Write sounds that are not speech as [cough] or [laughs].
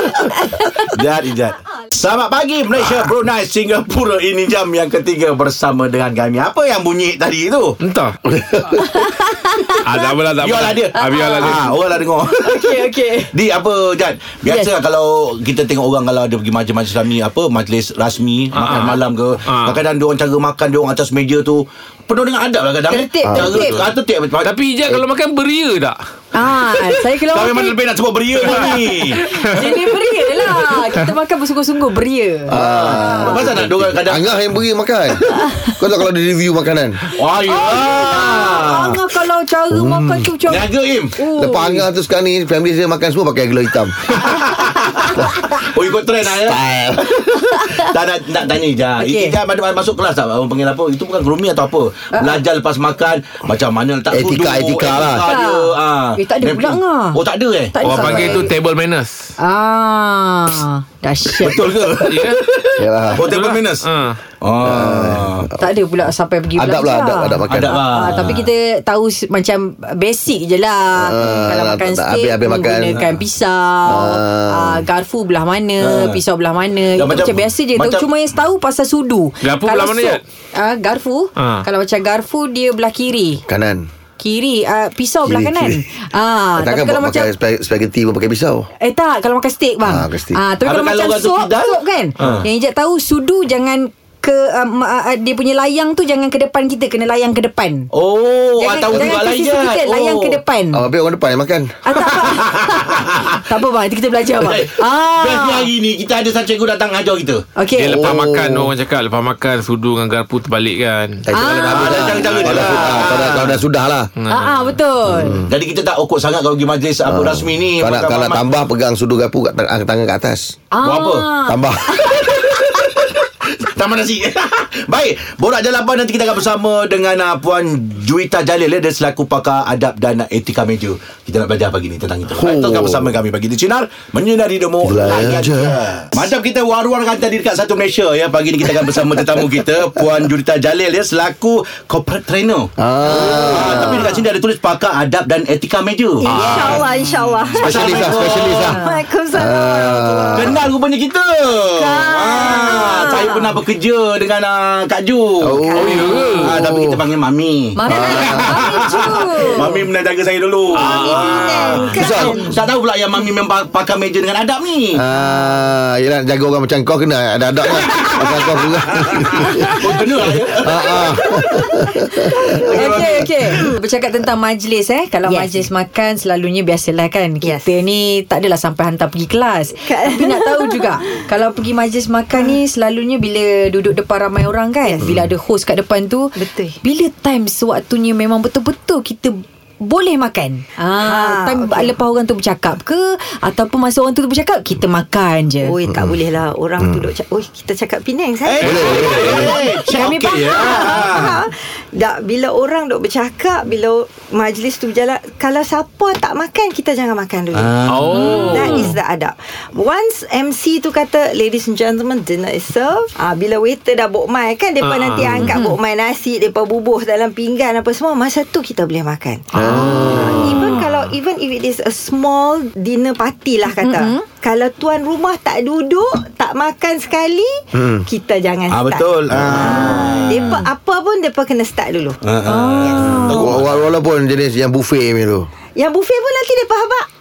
Jat Ijat Selamat pagi Malaysia, Brunei, Singapura Ini jam yang ketiga bersama dengan kami Apa yang bunyi tadi tu? Entah. [laughs] ah, tak apalah, tak apalah. Biarlah dia Ah, biarlah dia. Ah, Orang lah [laughs] dengar Okey okey Di apa Jan Biasa yes. kalau Kita tengok orang Kalau dia pergi majlis-majlis ni Apa Majlis rasmi Makan malam ke Ah. Kadang-kadang dia orang cara makan Dia orang atas meja tu Penuh dengan adab lah kadang Tertib, Cara- tertib. ah, tertib Tapi Ijaz kalau makan beria tak? ah, Saya kalau Kau memang makan lebih nak sebut beria [laughs] ni Jadi beria lah Kita makan bersungguh-sungguh beria Ah. Pasal nak diorang kadang Angah yang beri makan. Kau tahu kalau dia review makanan. Wah ya Angah Ah, kalau cara Hmm. makan tu macam Niaga Im Oh. [laughs] Lepas Angah tu sekarang ni Family saya makan semua pakai gelo hitam Oh ikut trend lah ya Style. Tak nak, nak tanya je Okey. Ah. okay. Ijah ada masuk kelas tak Orang panggil apa Itu bukan grooming atau apa Belajar lepas makan Macam mana letak Etika- tudung, etika lah. dia, ah. Eh, tak ada Dan- pula, Ngah. Oh tak ada eh Tak ada Orang sangat. panggil tu table manners Ah, dahsyat. Betul [laughs] ke Ya Yalah. Oh table manners ha. Ah. Oh Tak ada pula sampai pergi Adab lah, belajar. adab, adab makan. Adab lah. Ah, tapi kita tahu s- macam basic je lah. Ah, Kalau makan tak- tak, steak, habis- habis makan. menggunakan pisau. Ah. Ah, garfu belah mana, Ah. pisau belah mana. Dah Itu macam- macam, biasa je. Macam, macam- Cuma yang tahu pasal sudu. Ya, Garfu belah mana, Yat? Ah, garfu. Ah. Kalau macam garfu, dia belah kiri. Kanan. Kiri, ah, pisau belah Kiri, kanan. kiri. Ah, tapi Takkan kalau buat macam... makan spa- spaghetti pun pakai pisau. Eh tak Kalau makan steak bang Ah, makan steak. ah, Habis Tapi kalau kalau macam orang tu sup pidal? Sup kan Ah. Yang Ijat tahu Sudu jangan ke um, uh, dia punya layang tu jangan ke depan kita kena layang ke depan Oh ah, Tahu jangan juga lah ke sisi Ijah kita layang Oh. ke depan Ah, habis orang depan yang makan. ah, tak apa [laughs] tak apa bang nanti kita belajar bang Bestnya ah hari Eh, ni Kita ada satu cikgu datang ajar kita okey Dia lepas Oh. makan Orang cakap Lepas makan Sudu dengan garpu terbalik kan Tak Ah. ada Ah, dah cara-cara dia lah. Kalau dah sudah lah. ah, ah betul Jadi kita tak okok sangat Kalau pergi majlis Apa rasmi ni Ah. Kalau nak, makan kalau nak mamak. tambah pegang sudu gapu kat tang- tangan kat atas. ah Buat apa? [laughs] Tambah. Taman nasi [laughs] Baik Borak Jalapan Nanti kita akan bersama Dengan uh, Puan Juwita Jalil ya, Dia selaku pakar Adab dan Etika Meja Kita nak belajar pagi ni Tentang itu Baik, Oh. Teruskan bersama kami Bagi di Cinar Menyinari Demo Layan Layan je. Mantap kita Waruan hantar diri Dekat satu Malaysia ya Pagi ni kita akan bersama Tetamu kita Puan Juwita Jalil ya, Selaku Corporate Trainer Ah. Ah, tapi dekat sini ada tulis pakar adab dan etika meja. Ya, InsyaAllah InsyaAllah Specialist lah, specialist lah. Waalaikumsalam Ah. Kenal rupanya kita. Ah, saya pernah bekerja dengan ah, Kak Ju. Oh, ya ke? Ah, tapi kita panggil mami. Mami Mami Ju Mami pernah jaga saya dulu. Binan, Ah. kan? Ustaz, Tak tahu pula yang mami memang pakai meja dengan adab ni. Ah, yelah jaga orang macam kau kena ada adab kan. Macam kau [laughs] kurang. Oh, kena lah ya. ah, ah. Okey okey. Hmm, Bercakap tentang majlis eh. Kalau yes. Yes. majlis makan selalunya biasalah kan. Kita Yes. Kan. ni tak adalah sampai hantar pergi kelas. Ka- Tapi nak tahu [laughs] juga kalau pergi majlis makan ni Hmm. selalunya bila duduk depan ramai orang kan. Bila ada host kat depan tu. Betul. Bila time sewaktunya memang betul-betul kita boleh makan. Ah, ha, Ha, time okay. okey. lepas orang tu bercakap ke ataupun masa orang tu bercakap kita makan je. Oi tak boleh lah Orang tu duk cakap Oi kita cakap Penang saya Eh, Boleh. Kami Okey ya. Ha. Tak, bila orang duk bercakap Bila majlis tu berjalan Kalau siapa tak makan Kita jangan makan Ah. dulu Oh That is the adab Once MC tu kata Ladies and gentlemen Dinner is served ah, Bila waiter dah bok mai Kan mereka Ah. nanti angkat bok mai nasi Mereka bubuh dalam pinggan apa semua Masa tu kita boleh makan Ah. Ah, Even kalau Even if it is a small Dinner party lah kata Mm-hmm. Kalau tuan rumah tak duduk Tak makan sekali Hmm. Kita jangan Ah start betul. Ah. Mereka apa pun Mereka kena start dulu Ah. Wa- wa- Walaupun jenis yang buffet ni tu. Yang buffet pun nanti mereka habak